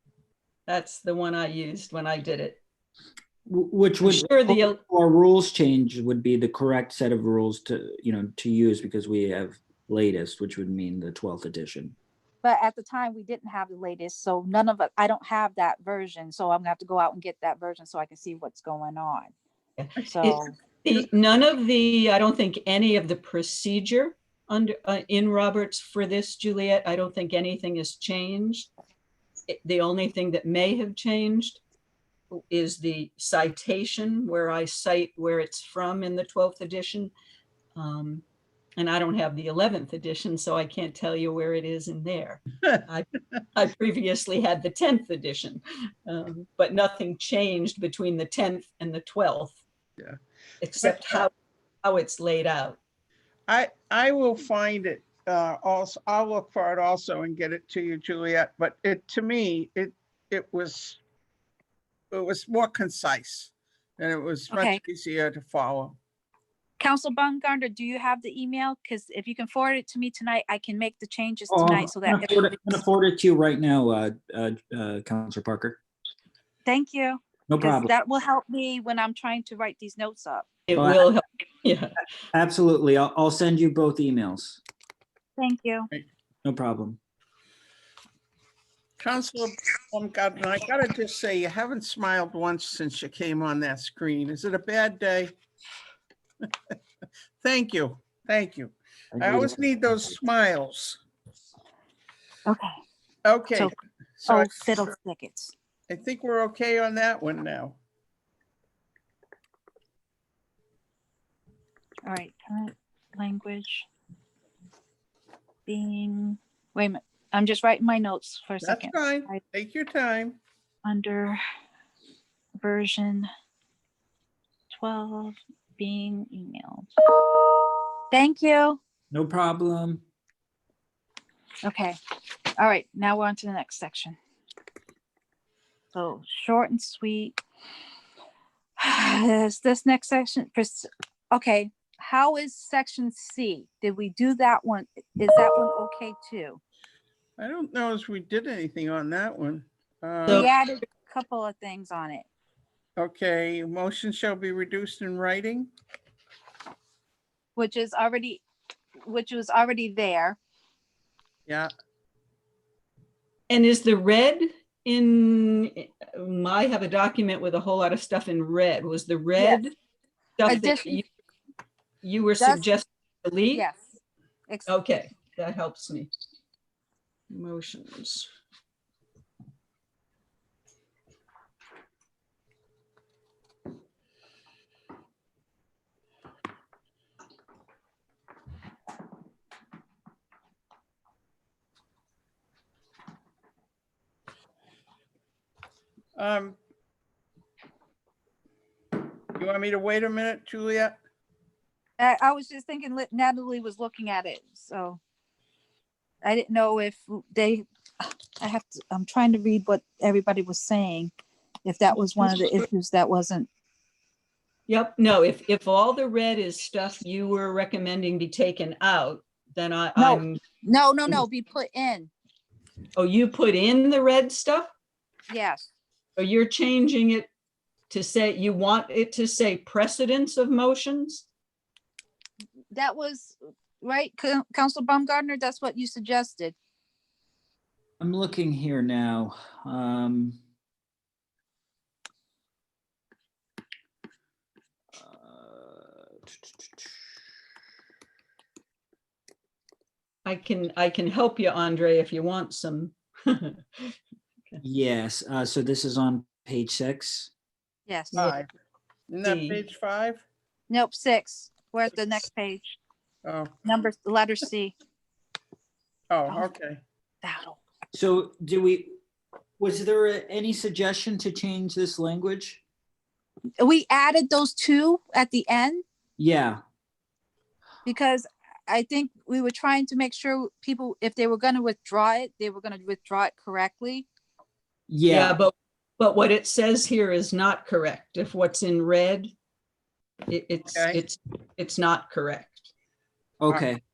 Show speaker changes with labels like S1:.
S1: That's the one I used when I did it.
S2: Wh- Which
S1: I'm
S2: would,
S1: sure the,
S2: or rules change would be the correct set of rules to, you know, to use because we have latest, which would mean the twelfth edition.
S3: But at the time, we didn't have the latest, so none of us, I don't have that version, so I'm gonna have to go out and get that version so I can see what's going on.
S1: Yeah.
S3: So,
S1: the- none of the, I don't think any of the procedure under, uh, in Roberts for this, Juliet, I don't think anything has changed. It- The only thing that may have changed is the citation where I cite where it's from in the 12th edition. Um, And I don't have the 11th edition, so I can't tell you where it is in there. I I previously had the 10th edition, um, but nothing changed between the 10th and the 12th.
S4: Yeah.
S1: Except how, how it's laid out.
S4: I, I will find it, uh, also, I'll look for it also and get it to you, Juliet, but it, to me, it, it was, it was more concise and it was
S3: Okay.
S4: much easier to follow.
S3: Council Baumgartner, do you have the email? Because if you can forward it to me tonight, I can make the changes
S2: Oh,
S3: tonight so
S2: I'm
S3: that.
S2: gonna forward it- I'm gonna forward it to you right now, uh, uh, uh, Counselor Parker.
S3: Thank you,
S2: No
S3: 'cause
S2: problem.
S3: that will help me when I'm trying to write these notes up.
S1: It
S2: Well, I-
S1: will, help. yeah.
S2: Absolutely. I'll, I'll send you both emails.
S3: Thank you.
S2: No problem.
S4: Counselor Baumgartner, I gotta just say, you haven't smiled once since you came on that screen. Is it a bad day? Thank you, thank you. I always need those smiles.
S3: Okay.
S4: Okay.
S3: So-
S4: so
S3: Oh,
S4: I-
S3: fiddlestickets.
S4: I think we're okay on that one now.
S3: All right, current language. Being, wait a minute, I'm just writing my notes for a
S4: That's
S3: second.
S4: fine.
S3: I-
S4: Take your time.
S3: under version 12 being emailed. Thank you.
S2: No problem.
S3: Okay. All right. Now we're on to the next section. So short and sweet. Is this next section? pers- Okay. How is section C? Did we do that one? Is that one okay too?
S4: I don't know if we did anything on that one.
S1: So-
S3: We
S4: Uh,
S3: added a couple of things on it.
S4: Okay, motion shall be reduced in writing.
S3: which is already, which was already there.
S4: Yeah,
S1: And is the red in, um, I have a document with a whole lot of stuff in red. Was the red? stuff that
S3: Addition-
S1: you- You were
S3: That's-
S1: suggesting delete?
S3: Yes. Ex-
S1: Okay, that helps me. Motions.
S4: um. You want me to wait a minute, Juliet?
S3: I, I was just thinking li- Natalie was looking at it, so. I didn't know if they, I have to, I'm trying to read what everybody was saying. If that was one of the issues that wasn't,
S1: Yep, no, if, if all the red is stuff you were recommending be taken out, then I,
S3: No.
S1: I'm,
S3: no, no, no, be put in,
S1: oh, you put in the red stuff?
S3: yes.
S1: Or you're changing it to say, you want it to say precedence of motions?
S3: That was, right, Coun- Council Baumgartner, that's what you suggested.
S2: I'm looking here now. Um. uh,
S1: I can, I can help you, Andre, if you want some.
S2: Yes, uh, so this is on page six.
S3: Yes,
S1: Yeah.
S4: Five. Isn't that
S1: D.
S4: page five?
S3: nope, six, we're at the next page,
S4: Oh,
S3: number, letter C.
S4: oh, okay.
S3: That'll-
S2: So do we, was there a- any suggestion to change this language?
S3: We added those two at the end,
S2: Yeah,
S3: because I think we were trying to make sure people, if they were gonna withdraw it, they were gonna withdraw it correctly.
S2: yeah,
S1: But, but what it says here is not correct. If what's in red, it, it's,
S4: Okay.
S1: it's, it's not correct.
S2: okay.